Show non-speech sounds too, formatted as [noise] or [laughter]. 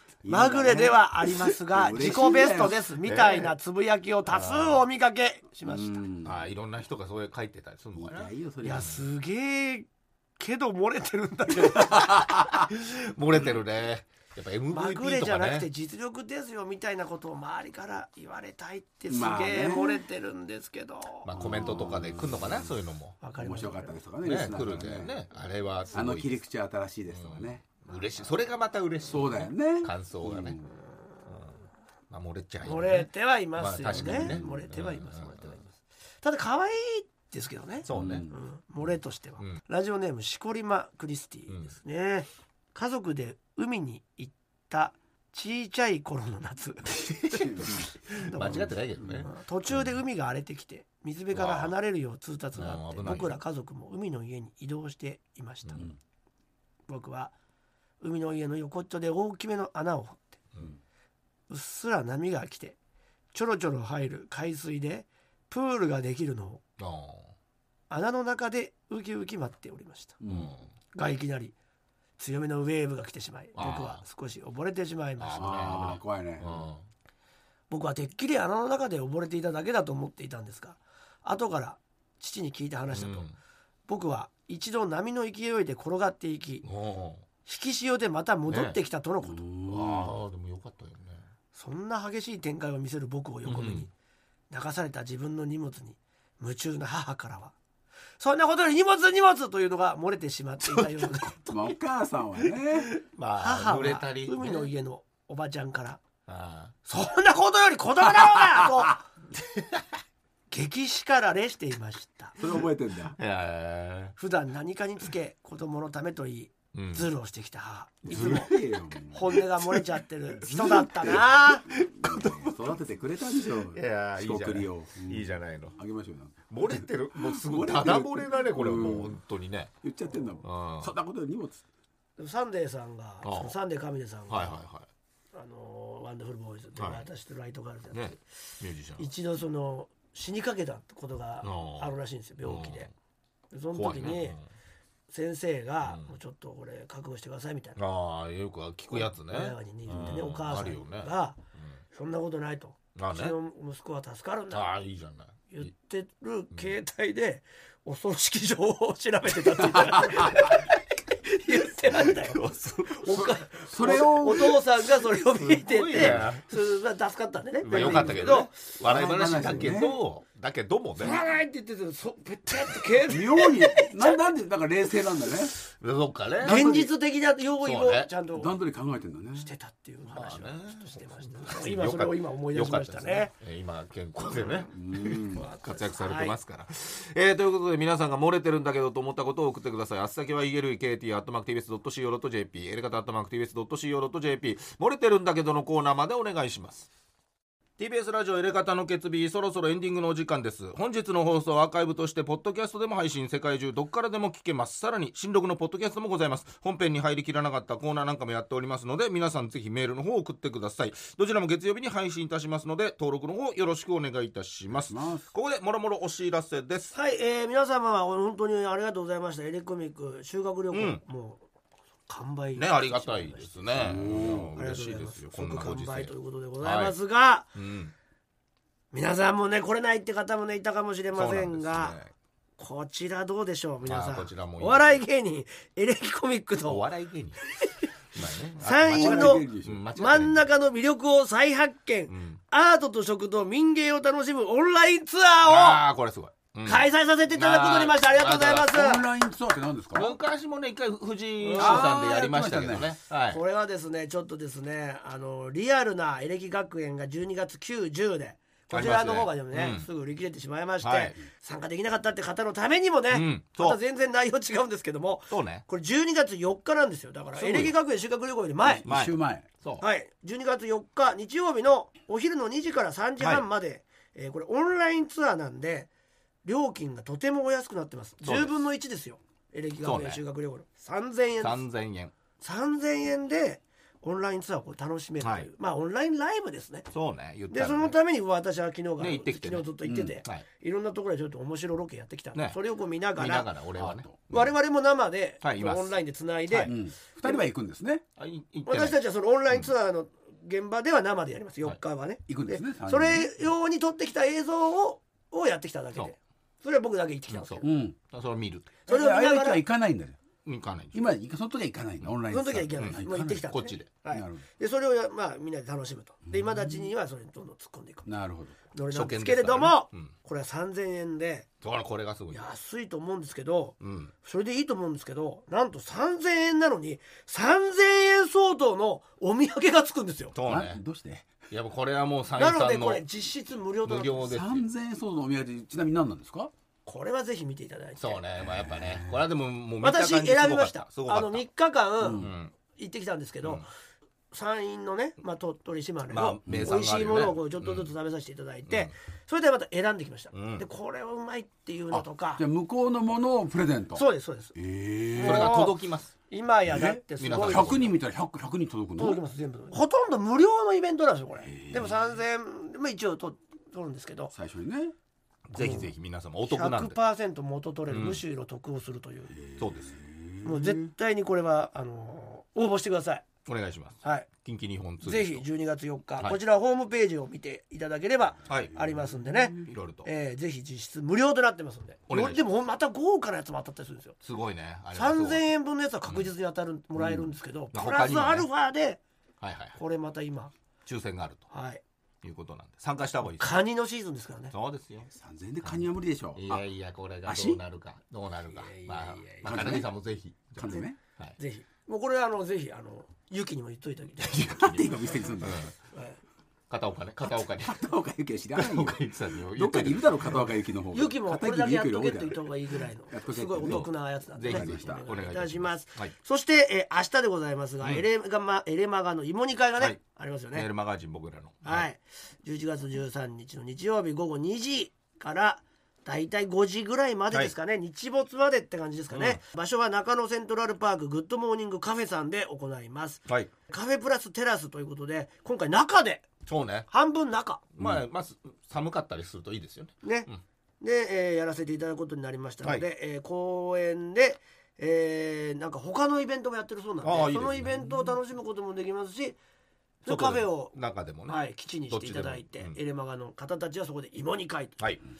まぐれではありますが嬉しい自ね己ベストですみたいなつぶやきを多数お見かけしましたうんああいろんな人がそういう書いてたりするのかないいよそいれやすげえけど漏れてるんだけど漏れてるねやっぱまぐれ MVP とじゃかなくてね実力ですよみたいなことを周りから言われたいってすげまあえね漏れてるんですけど、まあコメントとかで来んのかなそういうのもわかり面まし白たかったですとかねリねスナ来ーからるんだよねあれはすあごの切りい口新しいですとかね、嬉しいそれがまた嬉しいそうだよね感想がねうんまあ漏れちゃい漏れてはいますよまあ確かにね,、ね漏れてはいますうん漏れてはいますただ可愛いですけどねそうねうん漏れとしては、うんラジオネームしこりまクリスティですね、家族で海に行ったちいちゃい頃の夏 [laughs] 間違ってないけどねうん途中で海が荒れてきて水辺から離れるよう通達があって、うん危ない僕ら家族も海の家に移動していました、ん僕は海の家の横っちょで大きめの穴を掘って、ううんっすら波が来てちょろちょろ入る海水でプールができるのをあ穴の中でウキウキ待っておりましたうんーうんがいきなり強めのウェーブが来てしまいあー僕は少し溺れてしまいましたああ怖いね、うん僕はてっきり穴の中で溺れていただけだと思っていたんですが後から父に聞いた話だと、僕は一度波の勢いで転がっていき引うんき潮でまた戻ってきたとのこと、うんああでもよかったよねそんな激しい展開を見せる僕を横目に、流された自分の荷物に夢中な母からは「そんなことより荷物荷物!」というのが漏れてしまっていたようでまあお母さ [laughs] んはねまあ母濡れたはりね海の家のおばちゃんからあ「そんなことより子供だろうが!」と激叱られしていましたそれ覚えてんだあへ普段何かにつけ子供のためと言いえうんズルをしてきた母いつずるもいよも本音が漏れちゃってる人だったなう育ててくれたでしょいやーいい四じゃ国ない利をいいじゃないのあげましょうよ漏れてるもうすごい漏れてたるだ漏れだねこれはもううん本当にね言っちゃってんだうもんんそんなことより荷物でもサンデーさんがそのサンデー神田さんが、はいはいはあのワンダフルボーイズで、はい私とライトガールズやっいて、ねミュージシャン一度その死にかけたことがあるらしいんですよ病気で。でその怖い時ねに先生がう「んもうちょっとこれ覚悟してください」みたいうんなああよく聞くやつね親がにるんでねうお母さあるんよねがう「そんなことない」と「んあうちねの息子は助かるんだ」ああいいじゃない言ってる携帯で恐ろしき情報を調べてたって言っ [laughs] てた言ってましたよ。おかそれをおお父さんがそれを見てすごいてねそれが助かったんでね。まあよかったけどね笑い話だけ笑い話どだけども知らねないって言っててそペタッと携帯妙にななんでだから冷静なんだねそっかね現実的な用意そうをねちゃんと段取り考えてんだねしてたっていう話をまあねちょっとしてました、今それを今思い出しましたねよかったですね今健康でねうん活躍されてますから、えーということで皆さんが漏れてるんだけどと思ったことを送ってくださいあっ先は elkt.mactvs.co.jp エレカタ .mactvs.co.jp 漏れてるんだけどのコーナーまでお願いします TBS ラジオエレカタの決日そろそろエンディングのお時間です本日の放送はアーカイブとしてポッドキャストでも配信世界中どっからでも聞けますさらに新録のポッドキャストもございます本編に入りきらなかったコーナーなんかもやっておりますので皆さんぜひメールの方を送ってくださいどちらも月曜日に配信いたしますので登録の方よろしくお願いいたしますまあここでもろもろお知らせです。はい、えー皆様は本当にありがとうございましたエレコミック修学旅行、うんもう完売ね、ありがたいですね。ありが嬉とうございしいでますすよ。こんなご即時完売と世い。うことでございますが、うん、皆さんもね来れないって方もねいたかもしれまそうなせんんですがね。こちらどうでしょう皆さんあーこちらもいいお笑い芸人エレキコミックおと笑い [laughs] 芸人。ま山あね陰あの間違いないでしょ間違ってな真いん中の魅力を再発見、んアートと食と民芸を楽しむオンラインツアああ、これすごい。うんーを開催させていただくことになりました、うんありがとうございますオンラインツアーって何ですか昔もね、一回藤井さんでやりましたけどね。はいこ。れはですねちょっとですねあのリアルなエレキ学園が12月90でこちらの方がでもねありますねすうんぐ売り切れてしまいまして、はい参加できなかったって方のためにもね、うんそうまた全然内容違うんですけどもそうね。これ12月4日なんですよだからエレキ学園修学旅行より前、前一週前そう。はい、12月4日日曜日のお昼の2時から3時半まで、えーこれオンラインツアーなんで料金がとてもお安くなってますそうです10分の1ですよエレキそう学ね園修学旅行の3000円です三千円。 3000円でオンラインツアーをこう楽しめるという、はいまあオンラインライブですねそうね。言ったでらねそのために私は昨日が、ね行ってきてね昨日ずっと行ってて、、うんはいろんなところでちょっと面白いロケやってきたんで、ねそれをこう見ながら見ながら俺はね。我々も生で、はいいますオンラインでつないで、はいうん二人は行くんですねあい行ってない私たちはそのオンラインツアーの現場では生でやります4日はね、行くんですね三人それ用に撮ってきた映像ををやってきただけそうでそれは僕だけ行ってきたんですけどうんそれを見る。それを見ながらあやきは行かないんだよ行かないんでしょ今その時は行かないんだオンラインその時は行けないうんもう行ってきたんこっちではいなるほど、でそれをやまあみんなで楽しむとで今立ちにはそれにどんどん突っ込んでいくなるほどどれなんです初見ですからけねれども、うんこれは3000円でだからこれがすごい安いと思うんですけどうんそれでいいと思うんですけどなんと3000円なのに3000円相当のお土産がつくんですよそうなねどうしていやもうこれはもう三な井のさでんこのれ実質無料となっ無てま料すですよ3000円相当のお土産ってちなみに何なんですかこれはぜひ見ていただいてそうねまあやっぱねこれはでももう見た感私じ選びましたすごかっあすごのかっ3日間、うたんうん行ってきたんですけうど、ん山陰のね、まあ、鳥取島根まあの美名産味があしるいよねものをこうちょっとずつ食べさせていただいて、それでまた選んできました、うんでこれはうまいっていうのとかじゃあ向こうのものをプレゼントそううですそうですええそれが届きます今やだってすごい皆さん100人見たら 100, 100人届くの届きます全部ほとんど無料のイベントなんですよこれでも3000円も一応取取るんですけど最初にねぜひぜひ皆様お得なんで100%元取れる、うんむしろ得をするという、そうですもう絶対にこれはあのー応募してくださいお願いしますはい近畿日本ツーぜリひスト12月4日、はいこちらホームページを見ていただければはいありますんでね、いろいろとえー、ぜひ実質無料となってますんでお願いしでもまた豪華なやつも当たったりするんですよすごいねあれはすごい3000円分のやつは確実に当たる、もらえるんですけど、まあプラ他にスもねアルファではいはいこれまた今抽選があるはいということなんで参加した方がいいですカニのシーズンですからねそうですよ3000円でカニは無理でしょいあやいやこれが足どうなるかどうなるかいやいやいやまあまあ完全ね金井さんもぜひ完全ねはいぜひもうこれはあのぜひあのユキにも言っといてあげて [laughs] なんで今店にするんだよはい片岡ね片岡に片岡ゆきは知らない片よ岡言ってたんよどっかにいるだろう片岡ゆきの方がユキもこれだけやっとけって言った片方がいいぐらいやっとけのってすごいお得なやつなんで、ぜね、ひぜひおお願願いいいいたたししまますすはいそして、えー、明日でございますが、うんエレガマエレマガの芋煮会がね、はいありますよねメールマガジン僕らのはい、11月13日の日曜日午後2時からだいたい5時ぐらいまでですかね、日没までって感じですかね、場所は中野セントラルパークグッドモーニングカフェさんで行いますはいカフェプラステラスということで今回中でそうね半分中まあまず寒かったりするといいですよねね、で、えーやらせていただくことになりましたので、はえー公演で、えーなんか他のイベントもやってるそうなんでああいいですそねのイベントを楽しむこともできますしで外カでフェを、中でもねはい、基地にしていただいて、どっちでもうんエレマガの方たちはそこで芋煮会とはい